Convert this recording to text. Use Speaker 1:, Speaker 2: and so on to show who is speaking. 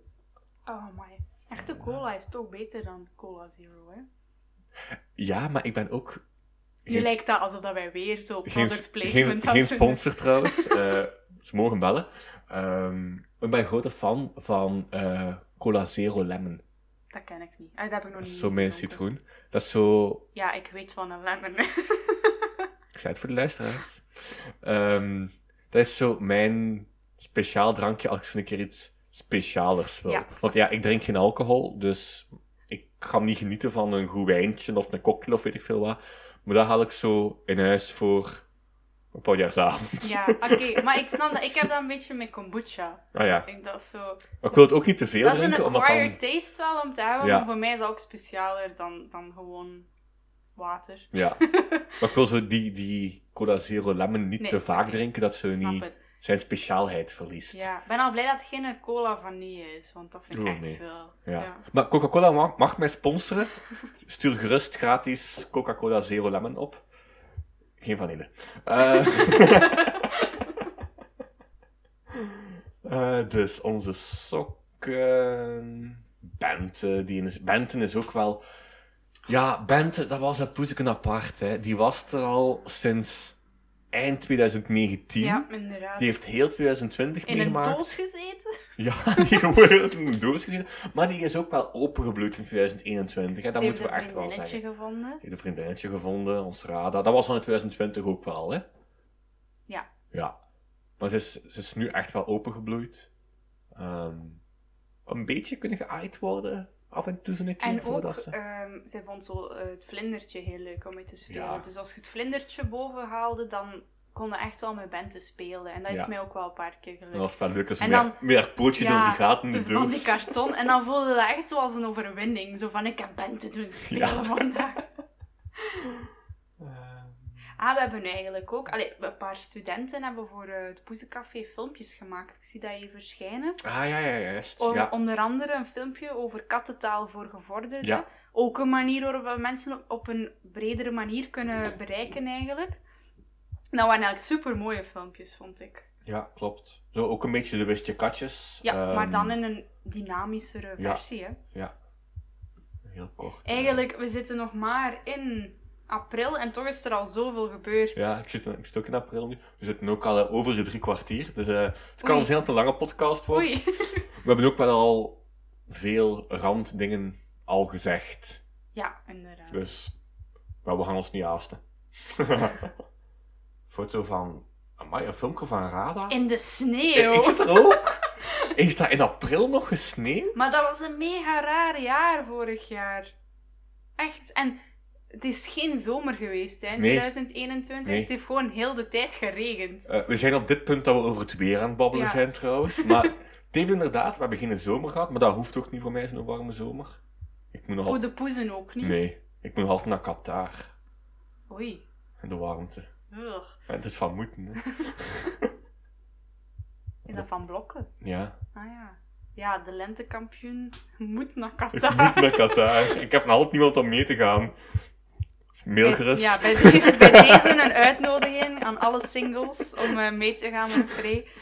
Speaker 1: Oh my. Echte cola is toch beter dan cola zero, hè?
Speaker 2: Ja, maar ik ben ook...
Speaker 1: Nu
Speaker 2: geen-
Speaker 1: lijkt dat alsof dat wij weer zo
Speaker 2: geen,
Speaker 1: product
Speaker 2: geen,
Speaker 1: placement
Speaker 2: geen
Speaker 1: hadden.
Speaker 2: sponsor trouwens. Eh, ze mogen bellen. Ehm, ik ben een grote fan van eh, Cola Zero Lemon.
Speaker 1: Dat ken ik niet. Ah, dat heb ik nog
Speaker 2: Dat
Speaker 1: niet
Speaker 2: is zo mijn
Speaker 1: gedronken.
Speaker 2: citroen. Dat is zo
Speaker 1: Ja, ik weet van een lemon.
Speaker 2: Ik zei het voor de luisteraars. Ehm, dat is zo mijn speciaal drankje als ik zo'n keer iets specialers wil.
Speaker 1: Ja.
Speaker 2: Want ja, ik drink geen alcohol, dus ik ga niet genieten van een goed wijntje of een cocktail of weet ik veel wat. Maar dat haal ik zo in huis voor een paljarsavond.
Speaker 1: ja, oké. Maar ik snap dat. Ik heb dat een beetje met kombucha.
Speaker 2: Ah ja,
Speaker 1: Ik denk dat is zo...
Speaker 2: maar ik wil het ook niet te veel
Speaker 1: Dat is een
Speaker 2: drinken, omdat dan...
Speaker 1: acquired taste wel om te hebben,
Speaker 2: Ja.
Speaker 1: maar voor mij is dat ook specialer dan, dan gewoon water.
Speaker 2: Ja, maar ik wil zo die, die Cola Zero Lemon niet
Speaker 1: Nee,
Speaker 2: te vaak
Speaker 1: nee.
Speaker 2: drinken, dat ze
Speaker 1: Snap
Speaker 2: niet
Speaker 1: het.
Speaker 2: zijn speciaalheid verliest.
Speaker 1: Ja, ik ben al blij dat het geen cola vanille is, want dat vind ik
Speaker 2: Oh,
Speaker 1: echt
Speaker 2: nee.
Speaker 1: veel.
Speaker 2: Ja. Maar Coca-Cola mag, mag mij sponsoren. Stuur gerust gratis Coca-Cola Zero Lemon op. Geen vanille. Eh Eh, dus onze sokken. Bente, die is, Benten is ook wel. Ja, Bente, dat was het poesje apart. Hè. Die was er al sinds eind 2019.
Speaker 1: Ja, inderdaad.
Speaker 2: Die heeft heel 2020
Speaker 1: in een
Speaker 2: meegemaakt.
Speaker 1: doos gezeten.
Speaker 2: Ja, die wordt in een doos gezien. Maar die is ook wel opengebloeid in 2021. Hè? Dat
Speaker 1: Ze
Speaker 2: moeten we
Speaker 1: heeft een
Speaker 2: echt wel
Speaker 1: vriendinnetje
Speaker 2: zeggen.
Speaker 1: gevonden.
Speaker 2: Ik heb een vriendinnetje gevonden, ons Rada. Dat was dan in 2020 ook wel, hè?
Speaker 1: Ja.
Speaker 2: Ja. Maar ze is, ze is nu echt wel opengebloeid. Ehm, een beetje kunnen geaaid worden. Af en toe zo'n keer.
Speaker 1: En ook,
Speaker 2: voordat ze-
Speaker 1: ehm, zij vond zo eh, het vlindertje heel leuk om mee te spelen.
Speaker 2: Ja.
Speaker 1: Dus als je het vlindertje boven haalde, dan kon je echt wel met Bente spelen. En dat
Speaker 2: Ja.
Speaker 1: is mij ook wel een paar keer gelukt.
Speaker 2: Dat was wel leuk als ze
Speaker 1: En
Speaker 2: meer,
Speaker 1: dan-
Speaker 2: meer haar pootje door die gaten in de
Speaker 1: van die
Speaker 2: doos.
Speaker 1: karton. En dan voelde dat echt zoals een overwinning. Zo van, ik heb Bente doen spelen
Speaker 2: Ja.
Speaker 1: vandaag.
Speaker 2: Ehm,
Speaker 1: Ah, we hebben eigenlijk ook... Allee, een paar studenten hebben voor eh, het Poezencafé filmpjes gemaakt. Ik zie dat hier verschijnen.
Speaker 2: Ah ja, ja, juist.
Speaker 1: O-
Speaker 2: ja.
Speaker 1: Onder andere een filmpje over kattentaal voor gevorderden.
Speaker 2: Ja.
Speaker 1: Ook een manier waarop we mensen op, op een bredere manier kunnen bereiken eigenlijk. Dat waren eigenlijk super mooie filmpjes, vond ik.
Speaker 2: ja, klopt. Zo ook een beetje de wist je katjes.
Speaker 1: Ja, maar
Speaker 2: Ehm,
Speaker 1: dan in een dynamischere
Speaker 2: ja.
Speaker 1: versie. Hè.
Speaker 2: Heel kort.
Speaker 1: Eigenlijk, we zitten nog maar in april en toch is er al zoveel gebeurd.
Speaker 2: Ja, ik zit, ik zit ook in april nu. We zitten ook al eh, over de drie kwartier. Dus eh, het kan
Speaker 1: Oei.
Speaker 2: zijn dat het een lange podcast wordt.
Speaker 1: Oei.
Speaker 2: We hebben ook wel al veel randdingen al gezegd.
Speaker 1: Ja, inderdaad.
Speaker 2: Dus maar we gaan ons niet haasten. Foto van... Amai, een filmpje van Rada?
Speaker 1: In de
Speaker 2: Ik,
Speaker 1: sneeuw.
Speaker 2: ik zit er ook. Heeft dat in april nog gesneeuwd?
Speaker 1: Maar dat was een mega raar jaar vorig jaar. Echt. En het is geen zomer geweest hè, in
Speaker 2: Nee.
Speaker 1: 2021.
Speaker 2: Nee.
Speaker 1: Het heeft gewoon heel de tijd geregend.
Speaker 2: Eh, we zijn op dit punt dat we over het weer aan het babbelen
Speaker 1: Ja.
Speaker 2: zijn trouwens. Maar het heeft inderdaad, we hebben geen zomer gehad. Maar dat hoeft ook niet voor mij, zo'n warme zomer. Ik moet nog
Speaker 1: Voor de poezen ook niet.
Speaker 2: Nee, ik moet nog altijd naar Qatar.
Speaker 1: Oei.
Speaker 2: En de warmte.
Speaker 1: Ugh.
Speaker 2: En het is van moeten, hè.
Speaker 1: Is dat van blokken?
Speaker 2: Ja.
Speaker 1: Ah ja. Ja, de lentekampioen moet naar
Speaker 2: Ik
Speaker 1: Qatar.
Speaker 2: moet naar Qatar. Ik heb nog altijd niemand om mee te gaan. Dus Mail gerust.
Speaker 1: Ja, bij deze, bij deze een uitnodiging aan alle singles om eh, mee te gaan met Frey.